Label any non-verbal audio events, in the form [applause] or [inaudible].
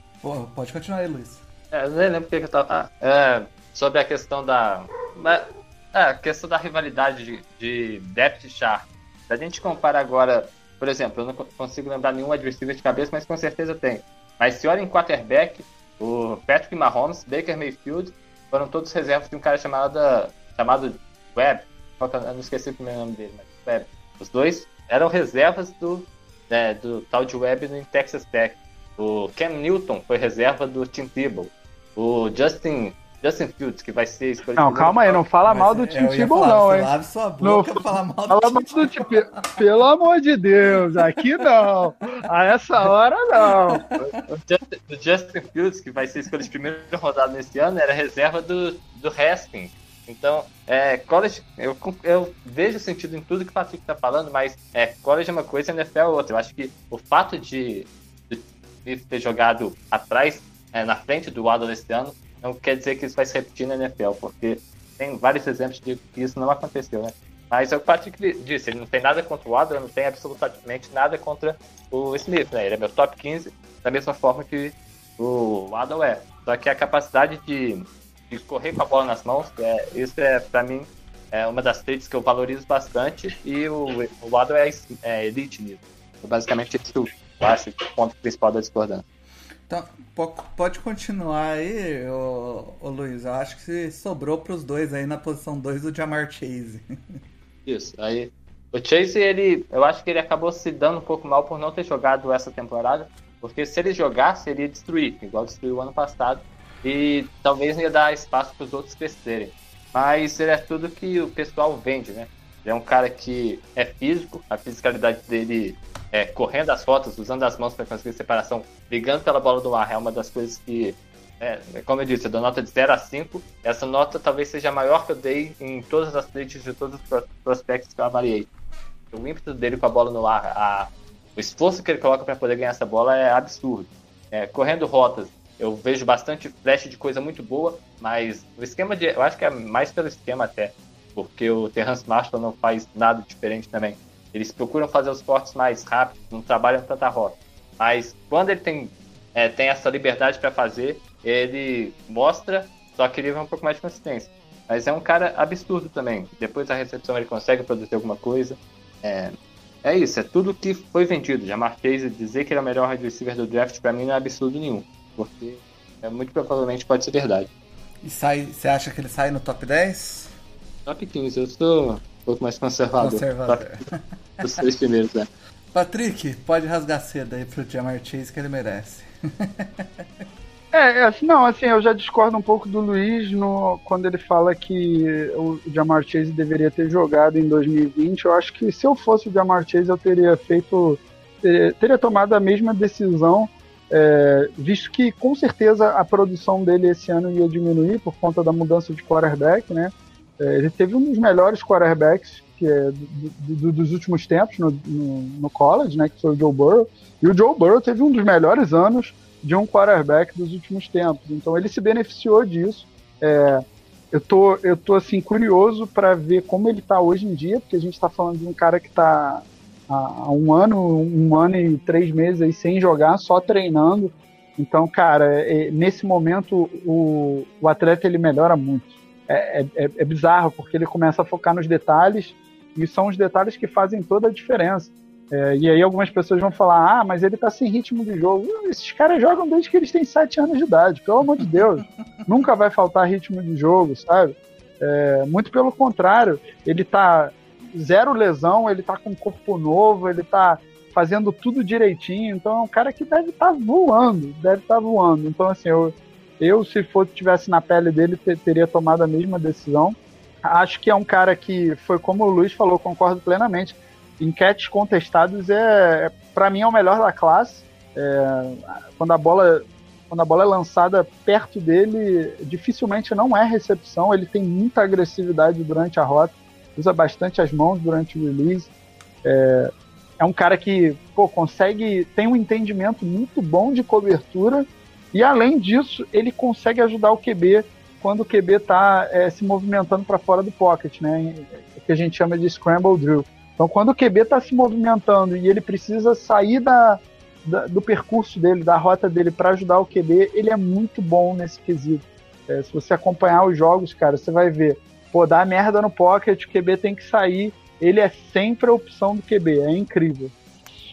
Pô, pode continuar aí, Luiz. É, eu nem lembro porque eu tava. Ah, é, sobre a questão da. É, a questão da rivalidade de, de depth chart. Se a gente compara agora, por exemplo, eu não consigo lembrar nenhum adversário de cabeça, mas com certeza tem. Mas se olha em quarterback, o Patrick Mahomes, Baker Mayfield, foram todos reservas de um cara chamado, chamado Webb. É eu não esqueci o primeiro nome dele, mas Webb. Os dois eram reservas do, né, do tal de Webb no Texas Tech. O Cam Newton foi reserva do Tim Tebow. O Justin Justin Fields, que vai ser escolhido. Não, calma aí, não fala Mas mal do Tim Tebow, não, hein? Lave sua boca não, falar mal fala do Tim Tebow. Pelo amor de Deus, aqui não. A essa hora, não. O Justin, o Justin Fields, que vai ser escolhido primeiro rodado nesse ano, era reserva do, do Haskins. Então, é, college, eu, eu vejo sentido em tudo que o Patrick está falando, mas é, college é uma coisa e NFL é outra. Eu acho que o fato de, de ter jogado atrás, é, na frente do Waddle esse ano, não quer dizer que isso vai se repetir na NFL, porque tem vários exemplos de que isso não aconteceu, né? Mas é o que Patrick disse, ele não tem nada contra o Waddle, não tem absolutamente nada contra o Smith, né? Ele é meu top 15, da mesma forma que o Waddle é. Só que a capacidade de, de correr com a bola nas mãos, é, isso é, para mim, é uma das traits que eu valorizo bastante e o, o é, é elite nisso. Basicamente, isso eu acho o ponto principal da discordância. Então, pode continuar aí, ô, ô Luiz. Eu acho que sobrou para os dois aí na posição 2 do Jamar Chase. [laughs] Isso, aí. O Chase, ele, eu acho que ele acabou se dando um pouco mal por não ter jogado essa temporada, porque se ele jogasse, ele ia destruir, igual destruiu o ano passado, e talvez ia dar espaço para os outros crescerem. Mas ele é tudo que o pessoal vende, né? Ele é um cara que é físico, a fisicalidade dele é, correndo as rotas, usando as mãos para conseguir separação, brigando pela bola do ar, é uma das coisas que, é, como eu disse, eu dou nota de 0 a 5. Essa nota talvez seja a maior que eu dei em todas as plates de todos os prospectos que eu avaliei. O ímpeto dele com a bola no ar, a, o esforço que ele coloca para poder ganhar essa bola é absurdo. É, correndo rotas, eu vejo bastante flash de coisa muito boa, mas o esquema de. Eu acho que é mais pelo esquema até, porque o Terrence Marshall não faz nada diferente também. Eles procuram fazer os cortes mais rápidos, não trabalham tanta rota. Mas quando ele tem, é, tem essa liberdade para fazer, ele mostra, só que ele vai um pouco mais de consistência. Mas é um cara absurdo também. Depois da recepção ele consegue produzir alguma coisa. É, é isso, é tudo que foi vendido. Já marquei dizer que ele é o melhor receiver do draft, para mim não é absurdo nenhum. Porque é, muito provavelmente pode ser verdade. E sai, você acha que ele sai no top 10? Top 15, eu sou um pouco mais conservador. Conservador. Os três primeiros, né? [laughs] Patrick, pode rasgar cedo aí pro Jamar Chase que ele merece. [laughs] É, é, assim, não, assim, eu já discordo um pouco do Luiz no, quando ele fala que o Jamar Chase deveria ter jogado em 2020. Eu acho que se eu fosse o Jamar Chase, eu teria feito. teria, teria tomado a mesma decisão, é, visto que com certeza a produção dele esse ano ia diminuir por conta da mudança de quarterback, né? É, ele teve um dos melhores quarterbacks que é do, do, dos últimos tempos no, no, no, college, né, que foi o Joe Burrow. E o Joe Burrow teve um dos melhores anos de um quarterback dos últimos tempos. Então ele se beneficiou disso. É, eu tô, eu tô assim curioso para ver como ele está hoje em dia, porque a gente está falando de um cara que está há um ano, um ano e três meses aí sem jogar, só treinando. Então, cara, é, nesse momento o, o atleta ele melhora muito. É, é, é, bizarro, porque ele começa a focar nos detalhes e são os detalhes que fazem toda a diferença. É, e aí algumas pessoas vão falar, ah, mas ele tá sem ritmo de jogo. Esses caras jogam desde que eles têm 7 anos de idade, pelo amor de Deus. [laughs] Nunca vai faltar ritmo de jogo, sabe? É, muito pelo contrário, ele tá zero lesão, ele tá com corpo novo, ele tá fazendo tudo direitinho. Então é um cara que deve estar tá voando, deve estar tá voando. Então, assim, eu, eu se fosse tivesse na pele dele, ter, teria tomado a mesma decisão acho que é um cara que foi como o Luiz falou, concordo plenamente. Enquetes contestados é, para mim, é o melhor da classe. É, quando a bola quando a bola é lançada perto dele, dificilmente não é recepção. Ele tem muita agressividade durante a rota, usa bastante as mãos durante o release. É, é um cara que pô, consegue, tem um entendimento muito bom de cobertura e além disso ele consegue ajudar o QB quando o QB está é, se movimentando para fora do pocket, né? Que a gente chama de scramble drill. Então, quando o QB está se movimentando e ele precisa sair da, da, do percurso dele, da rota dele para ajudar o QB, ele é muito bom nesse quesito. É, se você acompanhar os jogos, cara, você vai ver, pô, dá merda no pocket, o QB tem que sair, ele é sempre a opção do QB, é incrível.